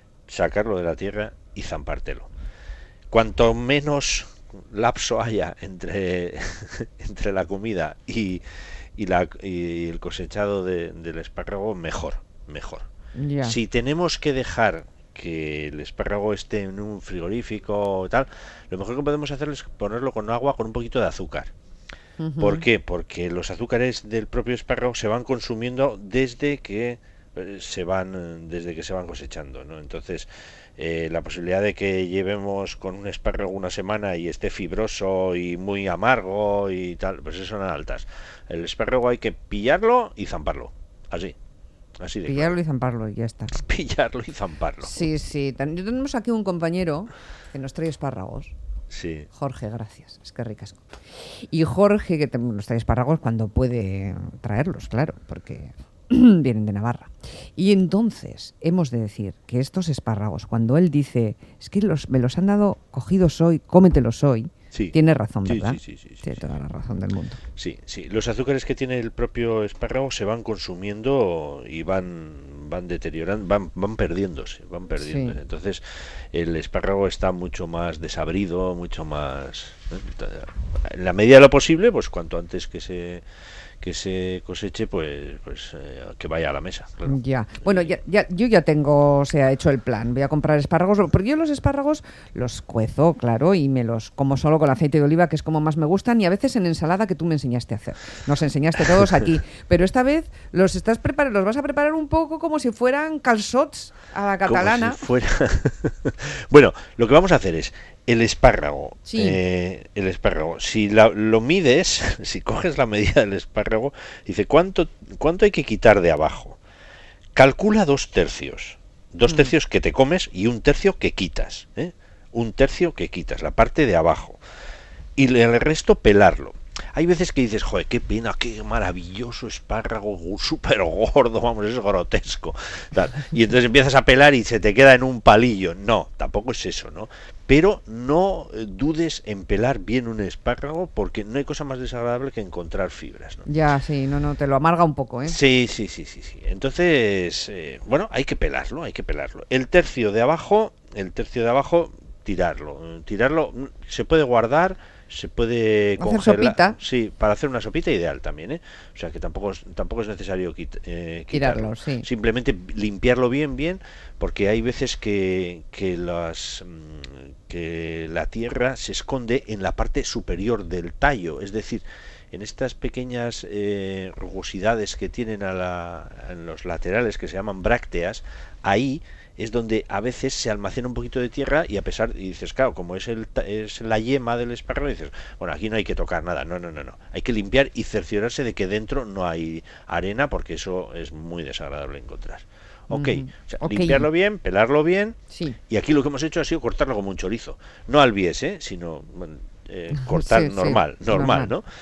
sacarlo de la tierra y zampártelo. Cuanto menos lapso haya entre, entre la comida y, y, la, y el cosechado de- del espárrago, mejor, mejor. Si tenemos que dejar que el espárrago esté en un frigorífico o tal, lo mejor que podemos hacer es ponerlo con agua con un poquito de azúcar. ¿Por qué? Porque los azúcares del propio espárrago se van consumiendo desde que eh, se van desde que se van cosechando, ¿no? Entonces, eh, la posibilidad de que llevemos con un espárrago una semana y esté fibroso y muy amargo y tal, pues eso son altas. El espárrago hay que pillarlo y zamparlo. Así. Así de claro. Pillarlo y zamparlo y ya está. pillarlo y zamparlo. Sí, sí. Ten- Tenemos aquí un compañero que nos trae espárragos. Sí. Jorge, gracias. Es que ricas. Y Jorge, que nos trae espárragos cuando puede traerlos, claro, porque vienen de Navarra. Y entonces, hemos de decir que estos espárragos, cuando él dice, es que los, me los han dado cogidos hoy, cómetelos hoy, Sí. tiene razón, ¿verdad? sí, sí, sí, tiene toda la razón del mundo. Sí, sí. Los azúcares que tiene el propio espárrago se van consumiendo y van van deteriorando, van van perdiéndose, van perdiéndose. Entonces el espárrago está mucho más desabrido, mucho más. En la medida de lo posible, pues cuanto antes que se que se coseche, pues pues eh, que vaya a la mesa. claro. Ya. Bueno, ya, ya- yo ya tengo, o sea, hecho el plan. Voy a comprar espárragos, porque yo los espárragos los cuezo, claro, y me los como solo con aceite de oliva, que es como más me gustan, y a veces en ensalada que tú me enseñaste a hacer. Nos enseñaste todos aquí. Pero esta vez los estás preparando, los vas a preparar un poco como si fueran calzots a la Como catalana. si fuera. bueno, lo que vamos a hacer es el espárrago. Sí. eh, el espárrago. Si la- lo mides, si coges la medida del espárrago, dice cuánto cuánto hay que quitar de abajo. Calcula dos tercios. Dos Mm. tercios que te comes y un tercio que quitas. ¿eh? Un tercio que quitas, la parte de abajo. Y el resto pelarlo. Hay veces que dices, joder, qué pena, qué maravilloso espárrago, súper gordo, vamos, es grotesco. tal. Y entonces empiezas a pelar y se te queda en un palillo. No, tampoco es eso, ¿no? Pero no dudes en pelar bien un espárrago porque no hay cosa más desagradable que encontrar fibras, ¿no? Ya, sí, no, no, te lo amarga un poco, ¿eh? Sí, sí, sí, sí, sí. Entonces, eh, bueno, hay que pelarlo, hay que pelarlo. El tercio de abajo, el tercio de abajo, tirarlo. Tirarlo mm, se puede guardar, se puede Hacer congelar. sopita. Sí, para hacer una sopita ideal también, ¿eh? O sea que tampoco es, tampoco es necesario quit- eh, Tirarlo, sí. Simplemente limpiarlo bien, bien, porque hay veces que, que las mm, que la tierra se esconde en la parte superior del tallo, es decir, en estas pequeñas eh, rugosidades que tienen a la- en los laterales que se llaman brácteas, ahí es donde a veces se almacena un poquito de tierra y a pesar y dices claro como es el es la yema del espárrago dices bueno aquí no hay que tocar nada no no no no hay que limpiar y cerciorarse de que dentro no hay arena porque eso es muy desagradable encontrar ok, o sea, Ok. limpiarlo bien pelarlo bien Sí. y aquí lo que hemos hecho ha sido cortarlo como un chorizo. No al bies, ¿eh? sino bueno, eh, cortar Sí, sí, normal, normal, normal. ¿no?